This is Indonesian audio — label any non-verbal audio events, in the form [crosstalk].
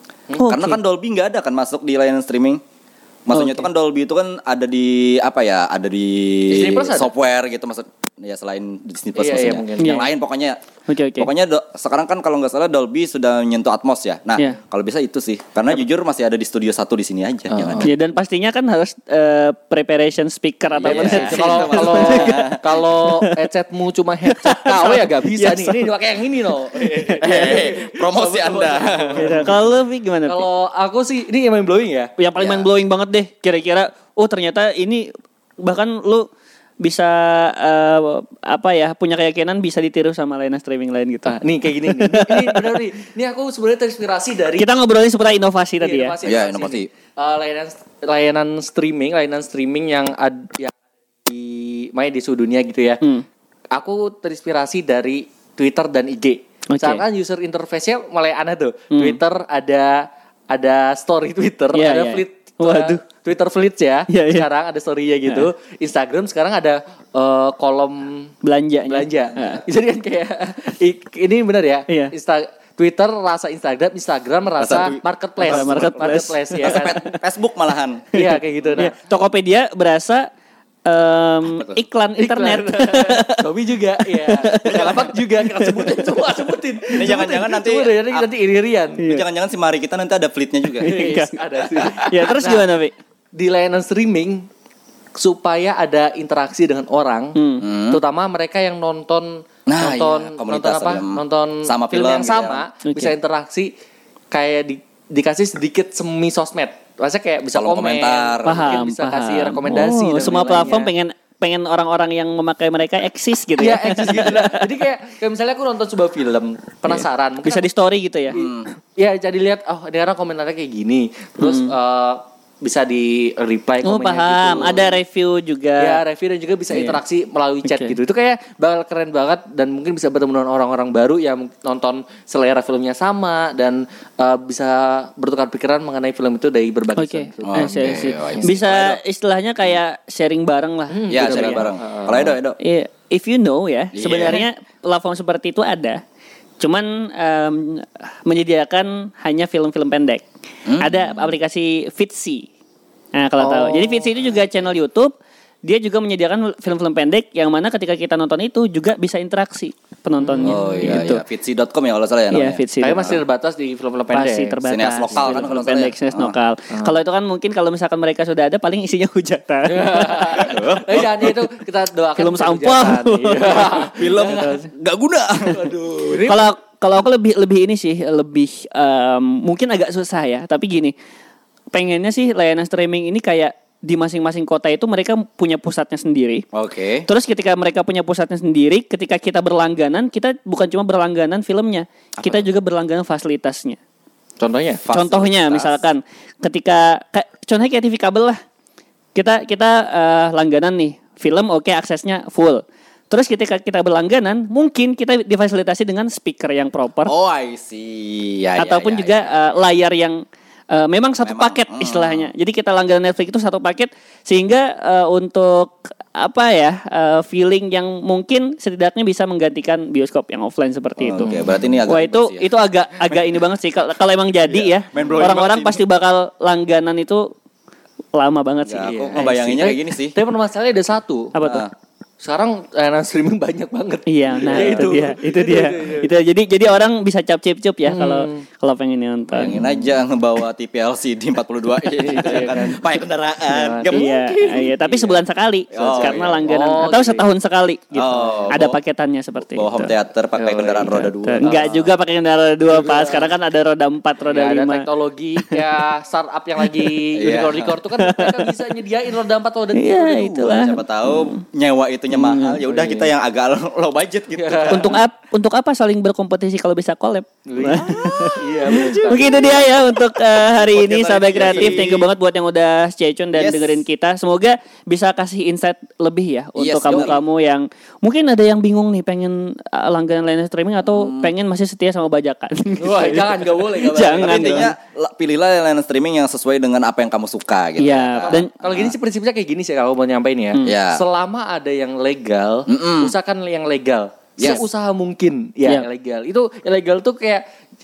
Hmm. Oke. Karena kan Dolby nggak ada kan masuk di layanan streaming. Maksudnya itu kan Dolby itu kan ada di apa ya? Ada di Disney Plus ada? software gitu maksud ya selain Disney Plus Iya, iya, maksudnya. mungkin. Yang Iya. lain pokoknya. Oke, oke. Pokoknya do- sekarang kan kalau nggak salah Dolby sudah menyentuh Atmos ya. Nah, Iya. kalau bisa itu sih. Karena jujur masih ada di studio satu di sini aja yang [laughs] ada. Ya dan pastinya kan harus eh, preparation speaker atau Iya, apa iya. sih. kalau kalau kalau headsetmu cuma headset KW ya gak bisa Iya, nih ini pakai yang ini loh Iya, Hehehe, promosi Anda. [laughs] Gitu. Kalau lu Pi, gimana? Pi? kalau aku sih ini yang main blowing ya yang paling mind blowing banget deh kira-kira oh ternyata ini bahkan lu bisa eh, apa ya punya keyakinan bisa ditiru sama layanan streaming lain gitu. Nah, Ah, nih kayak gini nih. Ini benar nih. Ini aku sebenarnya terinspirasi dari Kita ngobrolin seputar inovasi tadi ya. Iya, inovasi. Eh, layanan layanan streaming, layanan streaming yang ad, yang di main di seluruh dunia gitu ya. Hmm. Aku terinspirasi dari Twitter dan IG. Oke. Hmm. Misalkan user interface-nya mulai aneh tuh. Twitter ada ada story Twitter, Iya, ada iya. feed. Waduh. Twitter Fleets ya. Iya, iya. Sekarang ada story-nya gitu. Instagram sekarang ada eh, kolom Belanjanya. belanja. [laughs] Jadi kan kayak ik- ini benar ya. Ah. Iya. Insta- Twitter rasa Instagram, Instagram Rasa rasa twi- marketplace. rasa marketplace. ya kan. Facebook malahan. [laughs] Iya kayak gitu. Nah, Iya, Tokopedia berasa em, iklan [laughs] internet. Tommy juga, iya. Galapak juga kita sebutin semua sebutin. Ini jangan-jangan nanti- Sebutin, nanti nanti iri-irian. Iya. Jangan-jangan si Mari kita nanti ada fleetnya juga. Enggak. Ada sih. ya terus Nah, gimana, Pi? Di layanan streaming supaya ada interaksi dengan orang, Hmm. terutama mereka yang nonton Hmm. Nah, iya, nonton nonton komunitas apa? yang Nonton sama film yang gitu ya. sama Oke. bisa interaksi kayak di- dikasih sedikit semi sosmed. masa kayak bisa Kolom komen, komentar. mungkin paham bisa paham. kasih rekomendasi. Oh, dan semua lain-lainnya. platform pengen pengen orang-orang yang memakai mereka eksis gitu Iya, ya eksis gitu lah. Jadi kayak kayak misalnya aku nonton sebuah film, penasaran, mungkin [laughs] bisa di story gitu ya Ya jadi lihat oh ini orang komentarnya kayak gini. Terus eh, bisa di reply Hmm. oh komennya paham gitu. ada review juga Ya review dan juga bisa Iya. interaksi melalui chat Oke. gitu. Itu kayak bakal keren banget dan mungkin bisa bertemu dengan orang-orang baru yang nonton selera filmnya sama dan eh, bisa bertukar pikiran mengenai film itu dari berbagai Oke, sudut. Oh, I see, I see. oke, I see. bisa istilahnya kayak sharing bareng lah. Hmm, Ya, iya, gitu sharing kan. bareng. Kalau Edo, Edo. Iya, if you know ya, Iya. sebenarnya platform seperti itu ada. Cuman em, menyediakan hanya film-film pendek. Ada aplikasi Fitzy. Nah, kalau tahu. Jadi Fitzy itu juga channel YouTube. Dia juga menyediakan film-film pendek yang mana ketika kita nonton itu juga bisa interaksi penontonnya. Oh iya, gitu. iya. Fitzy.com ya kalau salah ya Iya, namanya. Fitzy. Tapi masih terbatas di film-film pendek. Pasti terbatas. Sineas lokal kan Film kalau pendek, saya. sineas Ah. lokal. Kalau itu kan mungkin kalau misalkan mereka sudah ada paling isinya hujatan. [laughs] Tapi jangan ya, itu kita doakan Film sampah. kesehatan. [laughs] Iya. Film nggak guna. Aduh. Kalau kalau aku lebih lebih ini sih lebih em, mungkin agak susah ya. Tapi gini, pengennya sih layanan streaming ini kayak di masing-masing kota itu mereka punya pusatnya sendiri. Oke. Terus ketika mereka punya pusatnya sendiri, ketika kita berlangganan, kita bukan cuma berlangganan filmnya, kita juga berlangganan fasilitasnya. Contohnya? Contohnya misalkan ketika kayak- contohnya kayak TV kabel lah. Kita kita eh, langganan nih, film oke aksesnya full. Terus ketika kita berlangganan, mungkin kita difasilitasi dengan speaker yang proper Oh, I see. Ya, ya, ya, ataupun juga eh, layar yang eh, memang satu Memang, paket mm. istilahnya. Jadi kita langganan Netflix itu satu paket sehingga eh, untuk apa ya eh, feeling yang mungkin setidaknya bisa menggantikan bioskop yang offline seperti itu. Oke, berarti ini agak Wah itu ribet sih ya. itu agak agak ini banget sih kalau kalau emang jadi ya main blowing orang-orang banget pasti bakal langganan itu lama banget sih. Ya, aku Iya. Eh, ngebayanginnya kayak gini sih. Tapi permasalahannya ada satu. Apa tuh? Ah. Sekarang layanan streaming banyak banget. Iya, nah itu, dia, [laughs] itu Iya, dia, itu jadi jadi orang bisa cap cip cup ya kalau Hmm. kalau pengen nonton. Bayangin aja ngebawa TV LCD [laughs] 42 inch gitu ya kan. Pakai kendaraan. Gak iya, mungkin. iya, tapi sebulan sekali Oh, karena iya. langganan Oh, atau gitu. setahun sekali gitu. Oh, ada bawa- paketannya seperti Bawa home itu. theater pakai kendaraan roda dua. Ah. Iya. Enggak juga pakai kendaraan roda dua pas, sekarang kan ada roda empat, roda Ya, ada lima. [laughs] teknologi ya startup yang lagi Iya. unicorn record tuh kan mereka bisa nyediain roda 4 roda 3 Iya, roda dua. itulah. Siapa Hmm. tahu nyewa itunya mahal. Ya udah Iya. kita yang agak [laughs] low budget gitu. untuk apa? Untuk apa saling berkompetisi kalau bisa collab? Iya, bener sekali. Mungkin itu dia ya untuk eh, hari Podcast ini hari sampai ini. kreatif. Thank you banget buat yang udah stay tune dan Yes. dengerin kita. Semoga bisa kasih insight lebih ya untuk Yes, kamu-kamu yang mungkin ada yang bingung nih pengen eh, langganan layanan streaming atau Hmm. pengen masih setia sama bajakan. Wah, jangan gak boleh gak boleh. [laughs] Jangan. Tapi intinya la- pilihlah layanan streaming yang sesuai dengan apa yang kamu suka gitu. Iya, dan Kalau gini sih prinsipnya kayak gini sih kalau mau nyampein ya. Hmm. Iya. Selama ada yang legal, Mm-mm. usahakan yang legal. Yes. Seusaha mungkin Iya. ya yang legal. Itu yang legal tuh kayak